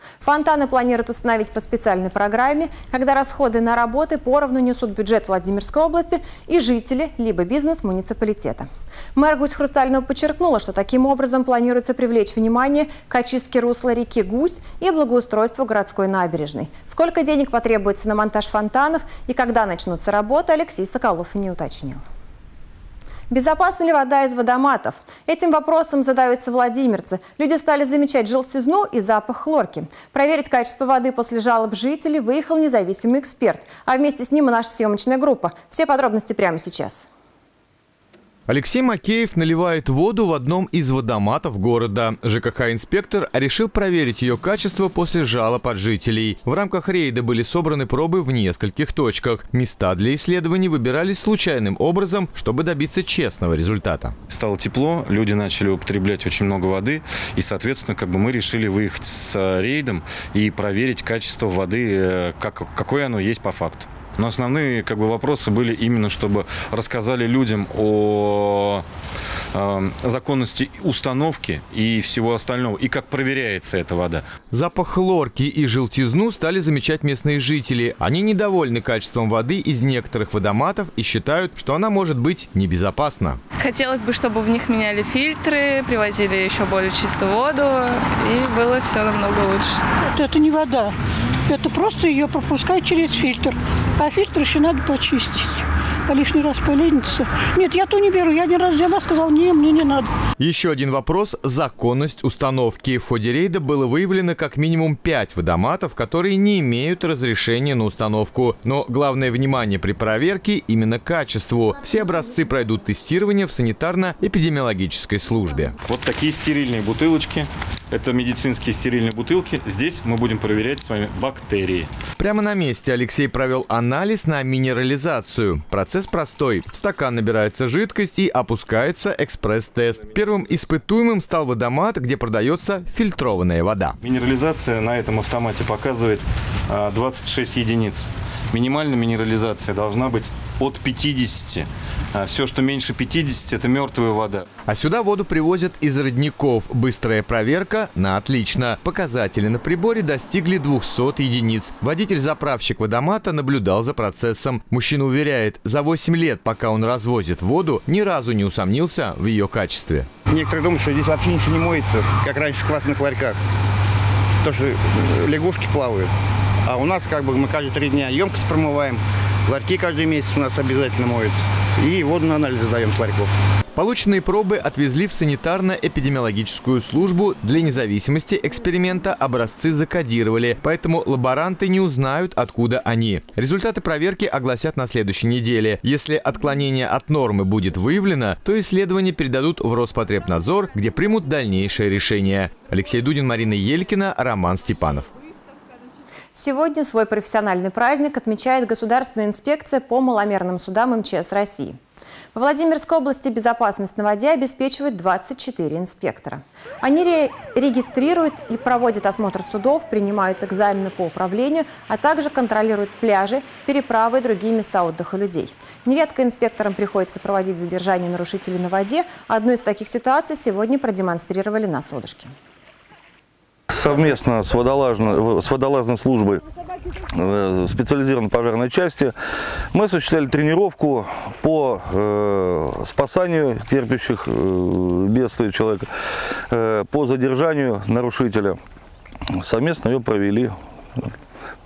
Фонтаны планируют установить по специальной программе, когда расходы на работы поровну несут бюджет Владимирской области и жители, либо бизнес муниципалитета. Мэр Гусь Хрустального подчеркнула, что таким образом планируется привлечь внимание к очистке русла реки Гусь и благоустройству городской набережной. Сколько денег потребуется на монтаж фонтанов и когда начнутся работы, Алексей Соколов не уточнил. Безопасна ли вода из водоматов? Этим вопросом задаются владимирцы. Люди стали замечать желтизну и запах хлорки. Проверить качество воды после жалоб жителей выехал независимый эксперт. А вместе с ним и наша съемочная группа. Все подробности прямо сейчас. Алексей Макеев наливает воду в одном из водоматов города. ЖКХ-инспектор решил проверить ее качество после жалоб от жителей. В рамках рейда были собраны пробы в нескольких точках. Места для исследований выбирались случайным образом, чтобы добиться честного результата. Стало тепло, люди начали употреблять очень много воды, и, соответственно, как бы мы решили выехать с рейдом и проверить качество воды, э, как, какое оно есть по факту. Но основные как бы, вопросы были именно, чтобы рассказали людям о э, законности установки и всего остального, и как проверяется эта вода. Запах хлорки и желтизну стали замечать местные жители. Они недовольны качеством воды из некоторых водоматов и считают, что она может быть небезопасна. Хотелось бы, чтобы в них меняли фильтры, привозили еще более чистую воду, и было все намного лучше. Это, это не вода. Это просто ее пропускают через фильтр. А фильтр еще надо почистить. а лишний раз полениться. Нет, я то не беру. Я один раз взяла, сказал, не, мне не надо. Еще один вопрос – законность установки. В ходе рейда было выявлено как минимум пять водоматов, которые не имеют разрешения на установку. Но главное внимание при проверке именно качеству. Все образцы пройдут тестирование в санитарно-эпидемиологической службе. Вот такие стерильные бутылочки. Это медицинские стерильные бутылки. Здесь мы будем проверять с вами бактерии. Прямо на месте Алексей провел анализ на минерализацию. Процесс простой. В стакан набирается жидкость и опускается экспресс-тест. Первым испытуемым стал водомат, где продается фильтрованная вода. Минерализация на этом автомате показывает а, 26 единиц. Минимальная минерализация должна быть от 50. А все, что меньше 50, это мертвая вода. А сюда воду привозят из родников. Быстрая проверка на отлично. Показатели на приборе достигли 200 единиц. Водитель-заправщик водомата наблюдал за процессом. Мужчина уверяет, за 8 лет, пока он развозит воду, ни разу не усомнился в ее качестве. Некоторые думают, что здесь вообще ничего не моется, как раньше в классных ларьках. То, что лягушки плавают. А у нас как бы мы каждые три дня емкость промываем. Ларьки каждый месяц у нас обязательно моются. И воду на анализ сдаем с ларьков. Полученные пробы отвезли в санитарно-эпидемиологическую службу. Для независимости эксперимента образцы закодировали, поэтому лаборанты не узнают, откуда они. Результаты проверки огласят на следующей неделе. Если отклонение от нормы будет выявлено, то исследования передадут в Роспотребнадзор, где примут дальнейшее решение. Алексей Дудин, Марина Елькина, Роман Степанов. Сегодня свой профессиональный праздник отмечает Государственная инспекция по маломерным судам МЧС России. В Владимирской области безопасность на воде обеспечивают 24 инспектора. Они ре регистрируют и проводят осмотр судов, принимают экзамены по управлению, а также контролируют пляжи, переправы и другие места отдыха людей. Нередко инспекторам приходится проводить задержание нарушителей на воде. Одну из таких ситуаций сегодня продемонстрировали на Содышке совместно с водолазной, с водолазной службой э, специализированной пожарной части мы осуществляли тренировку по э, спасанию терпящих э, бедствий человека, э, по задержанию нарушителя. Совместно ее провели.